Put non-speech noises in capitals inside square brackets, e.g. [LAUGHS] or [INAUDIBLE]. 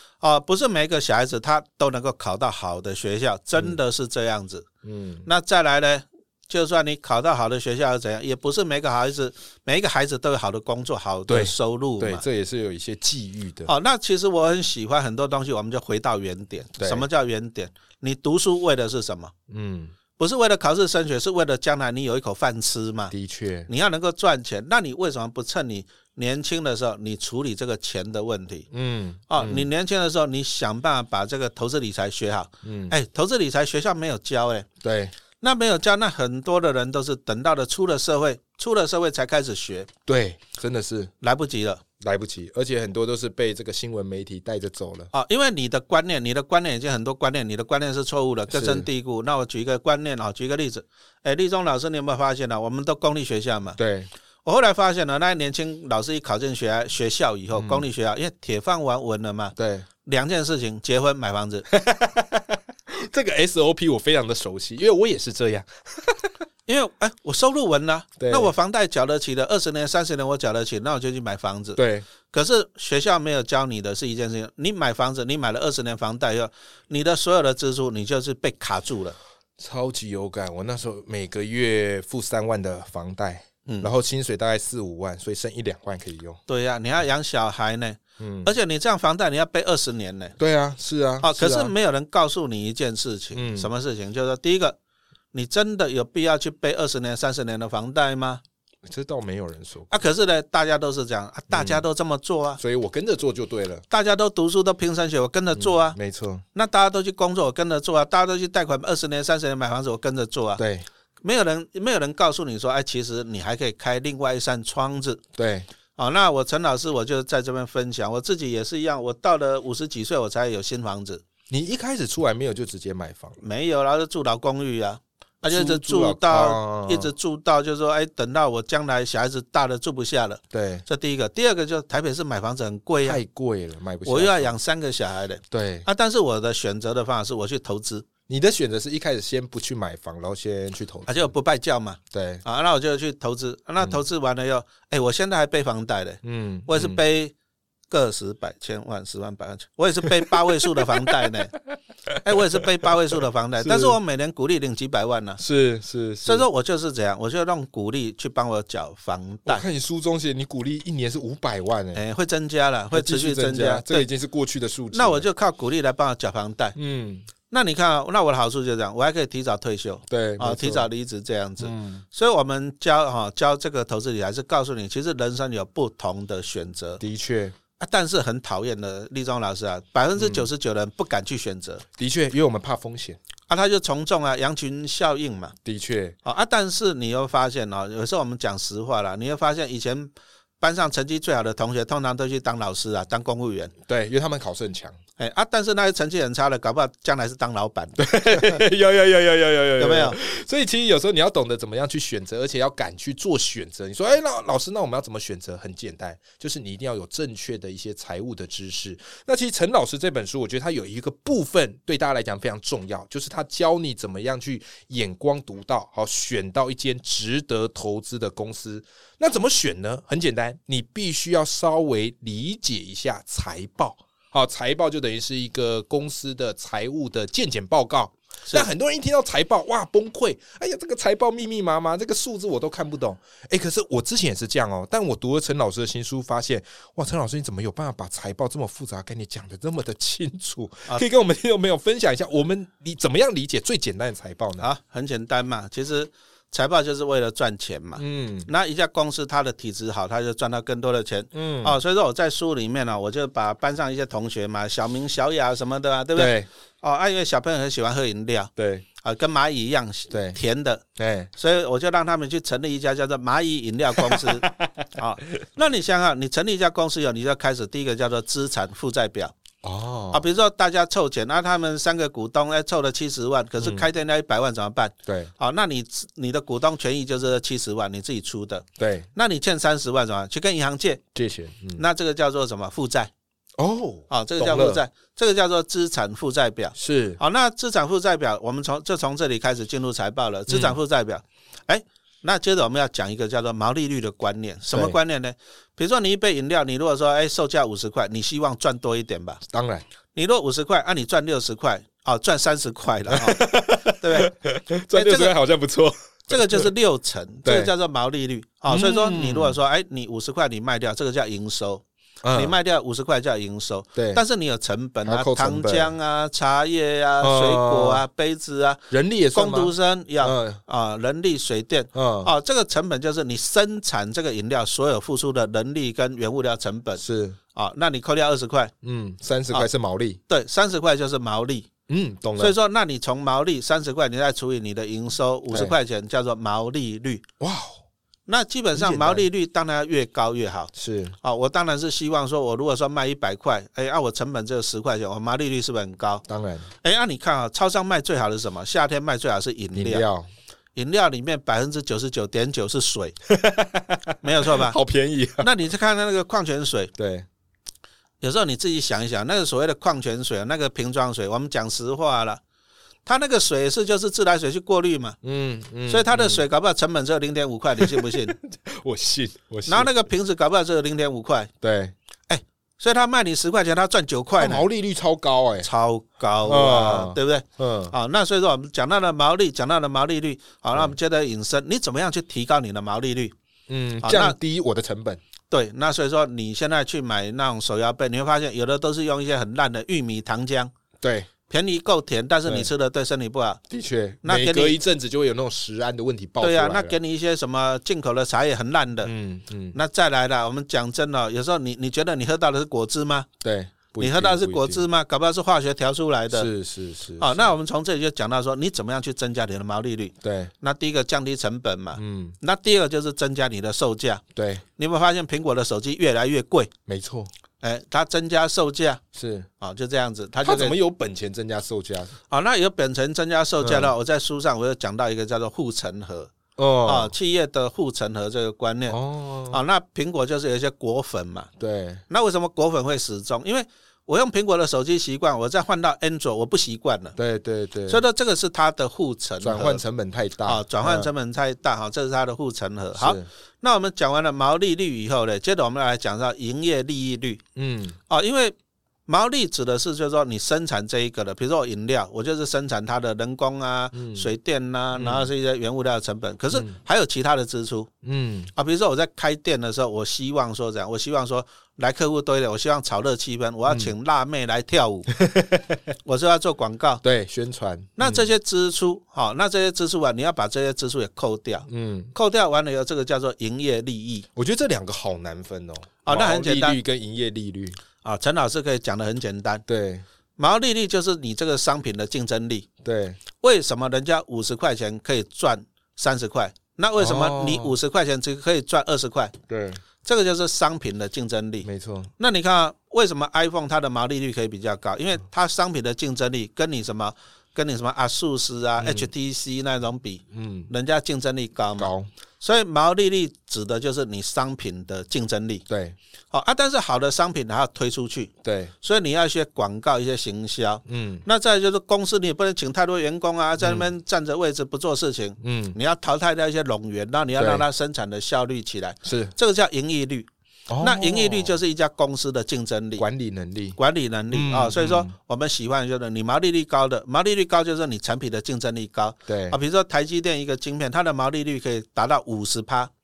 啊、不是每个小孩子他都能够考到好的学校，真的是这样子。嗯，那再来呢，就算你考到好的学校又怎样，也不是每个孩子每一个孩子都有好的工作、好对的收入对，嘛。这也是有一些际遇的。哦，那其实我很喜欢很多东西，我们就回到原点。对什么叫原点？你读书为的是什么？嗯，不是为了考试升学，是为了将来你有一口饭吃嘛？的确，你要能够赚钱，那你为什么不趁你年轻的时候，你处理这个钱的问题？嗯，哦，你年轻的时候，你想办法把这个投资理财学好。嗯，哎，投资理财学校没有教哎、对，那没有教，那很多的人都是等到了出了社会，出了社会才开始学，对，真的是来不及了来不及，而且很多都是被这个新闻媒体带着走了。啊、哦！因为你的观念，你的观念已经很多观念，你的观念是错误的，根是深蒂固。那我举一个观念啊、举一个例子，哎，立中老师，你有没有发现呢、啊我们都公立学校嘛，对，我后来发现了，那年轻老师一考进学学校以嗯后，公立学校，因为铁饭碗稳了嘛，对，两件事情：结婚、买房子。这个 SOP 我非常的熟悉，因为我也是这样。因为哎，我收入稳了，对那我房贷缴得起的，二十年、三十年我缴得起，那我就去买房子。对，可是学校没有教你的是一件事情，你买房子，你买了二十年房贷以后，你的所有的支出，你就是被卡住了。超级有感。我那时候每个月付三万的房贷，嗯然后薪水大概四五万，所以剩一两万可以用。对呀、你要养小孩呢，嗯，而且你这样房贷你要背二十年呢。对啊，是啊，啊，可啊是没有人告诉你一件事情，嗯什么事情？就是说，第一个，你真的有必要去背二十年、三十年的房贷吗？这倒没有人说，啊，可是呢，大家都是这样啊，大家都这么做啊，所以我跟着做就对了。大家都读书都拼升学，我跟着做啊。没错，那大家都去工作，我跟着做啊；大家都去贷款二十年、三十年买房子，我跟着做啊。对没有人，没有人告诉你说，哎，其实你还可以开另外一扇窗子对，哦，那我陈老师我就在这边分享，我自己也是一样，我到了五十几岁我才有新房子，你一开始出来没有就直接买房了？没有，然后就住老公寓啊，啊，就一直住老啊住到一直住到，就是说，哎，等到我将来小孩子大了住不下了，对，这第一个，第二个就是台北市买房子很贵呀、太贵了，买不起。我又要养三个小孩的对，啊，但是我的选择的方法是我去投资，你的选择是一开始先不去买房，然后先去投资。啊，就不拜教嘛，对，啊，那我就去投资，啊那投资完了又，哎、我现在还背房贷嘞，嗯，我也是嗯背个十百千万十万百万，我也是背八位数的房贷 [LAUGHS] 呢。哎，我也是背八位数的房贷，是但是我每年鼓励领几百万呢、是是，所所以说我就是这样，我就用鼓励去帮我缴房我贷，看你书中写你鼓励一年是五百万哎、哎，会增加了，会继持续续增增加。这个已对，经是过去的数字了。那我就靠鼓励来帮我缴房贷。嗯，那你看啊，那我的好处就这样，我还可以提早退休对啊，没错提早离职这样子。嗯，所以，我们教哈教这个投资理财是告诉你，其实人生有不同的选择。的确啊，但是很讨厌的立中老师啊，百分之九十九的人不敢去选择、的确，因为我们怕风险，啊，他就从众啊，羊群效应嘛，的确啊啊，但是你又发现哦，有时候我们讲实话啦，你会发现以前班上成绩最好的同学，通常都去当老师啊，当公务员，对，因为他们考试很 [LAUGHS] 强。哎啊，但是那些成绩很差的，搞不好将来是当老板，有有有有有有有有没有？？所以其实有时候你要懂得怎么样去选择，而且要敢去做选择。你说，哎、那老师，那我们要怎么选择？很简单，就是你一定要有正确的一些财务的知识。那其实陈老师这本书，我觉得他有一个部分对大家来讲非常重要，就是他教你怎么样去眼光独到，好选到一间值得投资的公司。那怎么选呢？很简单，你必须要稍微理解一下财报。好，财报就等于是一个公司的财务的健检报告。是但很多人一听到财报，哇，崩溃！哎呀，这个财报密密麻麻，这个数字我都看不懂。哎，可是我之前也是这样哦。但我读了陈老师的新书，发现哇，陈老师你怎么有办法把财报这么复杂的概念讲的这么的清楚？啊可以跟我们听众朋友分享一下，我们你怎么样理解最简单的财报呢？啊，很简单嘛，其实财报就是为了赚钱嘛。嗯那一家公司它的体质好，它就赚到更多的钱。嗯，哦，所以说我在书里面呢、我就把班上一些同学嘛，小明、小雅什么的啊，对不对？对哦，啊，因为小朋友很喜欢喝饮料对哎啊，跟蚂蚁一样对甜的，对，所以我就让他们去成立一家叫做蚂蚁饮料 [LAUGHS] 公司。啊、那你想想，你成立一家公司以后，你就要开始第一个叫做资产负债表哦啊，比如说大家凑钱，啊那他们三个股东哎凑了七十万，嗯可是开店要一百万怎么办？对好、那你你的股东权益就是七十万，你自己出的，对，那你欠三十万怎么办去跟银行借？这些嗯那这个叫做什么负债？哦啊、这个叫懂了负债，这个叫做资产负债表。是好，那资产负债表，我们从就从这里开始进入财报了。嗯资产负债表，哎、那接着我们要讲一个叫做毛利率的观念，什么对观念呢？比如说你一杯饮料，你如果说哎售价五十块，你希望赚多一点吧？当 [LAUGHS] 然你若五十块，啊你赚六十块，哦赚三十块 [LAUGHS] 了，哦对不对？赚六十哎这个块好像不错，这个就是六成，对这个叫做毛利率啊、哦。所以说嗯你如果说哎你五十块你卖掉，这个叫营收，嗯你卖掉五十块叫营收，对，但是你有成本还要啊，扣成糖本浆啊、茶叶啊、嗯水果啊、杯子啊。人力也算工吗？读生要嗯啊、人力、水电嗯哦，这个成本就是你生产这个饮料所有付出的人力跟原物料成本是啊、那你扣掉二十块，嗯三十啊块是毛利，对，三十块就是毛利。嗯懂了所以。说，那你从毛利三十块，你再除以你的营收五十块钱，叫做毛利率。哇哦，那基本很上简单毛利率当然要越高越好是啊、我当然是希望说，我如果说卖一百块，哎，啊，我成本只有十块钱，我毛利率是不是很高？当然，哎，那、你看啊、超商卖最好的是什么？夏天卖最好是饮饮料，料饮料里面百分之九十九点九是水， [LAUGHS] 没有 [LAUGHS] 错吧？好便宜啊！那你去看那个矿泉水，对，有时候你自己想一想，那个所谓的矿泉水，啊那个瓶装水，我们讲实话了，它那个水是就是自来水去过滤嘛，嗯嗯所以它的水搞不好成本只有零点五块，你信 [LAUGHS] 不信？我信，我信。然后那个瓶子搞不好只有零点五块，对，所以他卖你十块钱，他赚九块它呢，毛利率超高哎，超高啊，啊对不对？嗯，好，那所以说我们讲到了毛利，讲到了毛利率，好，那我们接着引申，你怎么样去提高你的毛利率？嗯，好降那低我的成本，对，那所以说你现在去买那种手摇杯，你会发现有的都是用一些很烂的玉米糖浆，对，便宜够甜，但是对你吃的对身体不好。的确，那每给隔你一阵子就会有那种食安的问题爆出对来呀、了。那给你一些什么进口的茶叶很烂的。嗯嗯，那再来了，我们讲真的哦，有时候你你觉得你喝到的是果汁吗？对，不一你定喝到的是不一果定汁吗？搞不好是化学调出来的。是是是，哦，是那我们从这里就讲到说，你怎么样去增加你的毛利率？对，那第一个降低成本嘛，嗯，那第二个就是增加你的售价。对，你有没有发现苹果的手机越来越贵？没错，哎，它增加售价是。哦，就这样子，它他就怎可么以有本钱增加售价？哦。那有本钱增加售价的话，我在书上我有讲到一个叫做护城河啊、哦嗯哦企业的护城河这个观念啊、哦，哦。那苹果就是有一些果粉嘛，对，那为什么果粉会失踪？因为我用苹果的手机习惯，我再换到安卓我不习惯了，对对对，呃所以说这个是它的护城河转换成本太大啊，转换嗯成本太大哈，这是它的护城河。好，是那我们讲完了毛利率以后呢，接着我们来讲到营业利益率嗯，啊，因为。毛利指的是，就是说你生产这一个的，比如说我饮料，我就是生产它的人工啊、嗯水电呐、嗯然后是一些原物料的成本。可是嗯还有其他的支出嗯，啊，比如说我在开店的时候，我希望说这样，我希望说来客户多一点，我希望炒热气氛，我要嗯请辣妹来 [LAUGHS] 跳舞，我是要做广告。对，宣传。那这些，些支出，好、那这些支出啊，你要把这些支出也扣掉，嗯，扣掉完了以后，这个叫做营业利益我觉得这两个好难分哦。哦那很毛简单利率跟营业利率，啊。陈老师可以讲的很简单，对毛利率就是你这个商品的竞争力。对，为什么人家五十块钱可以赚三十块？那为什么你哦五十块钱只可以赚二十块？对，这个就是商品的竞争力。没错，那你看、啊，为什么 iPhone 它的毛利率可以比较高？因为它商品的竞争力跟你什么，跟你什么阿素斯啊、HTC 那种比，嗯，人家竞争力高嘛。高，所以毛利率指的就是你商品的竞争力。对好、啊，但是好的商品还要推出去，对，所以你要一些广告、一些行销。嗯那再来就是公司，你也不能请太多员工啊，在那边占着位置不做事情。嗯，你要淘汰掉一些冗员，那你要对让它生产的效率起来，是。这个叫盈利率。哦那盈利率就是一家公司的竞争力。管理能力，管理能力嗯啊、所以说嗯我们喜欢就是你毛利率高的，毛利率高就是你产品的竞争力高对啊。，比如说台积电一个晶片，它的毛利率可以达到五十趴，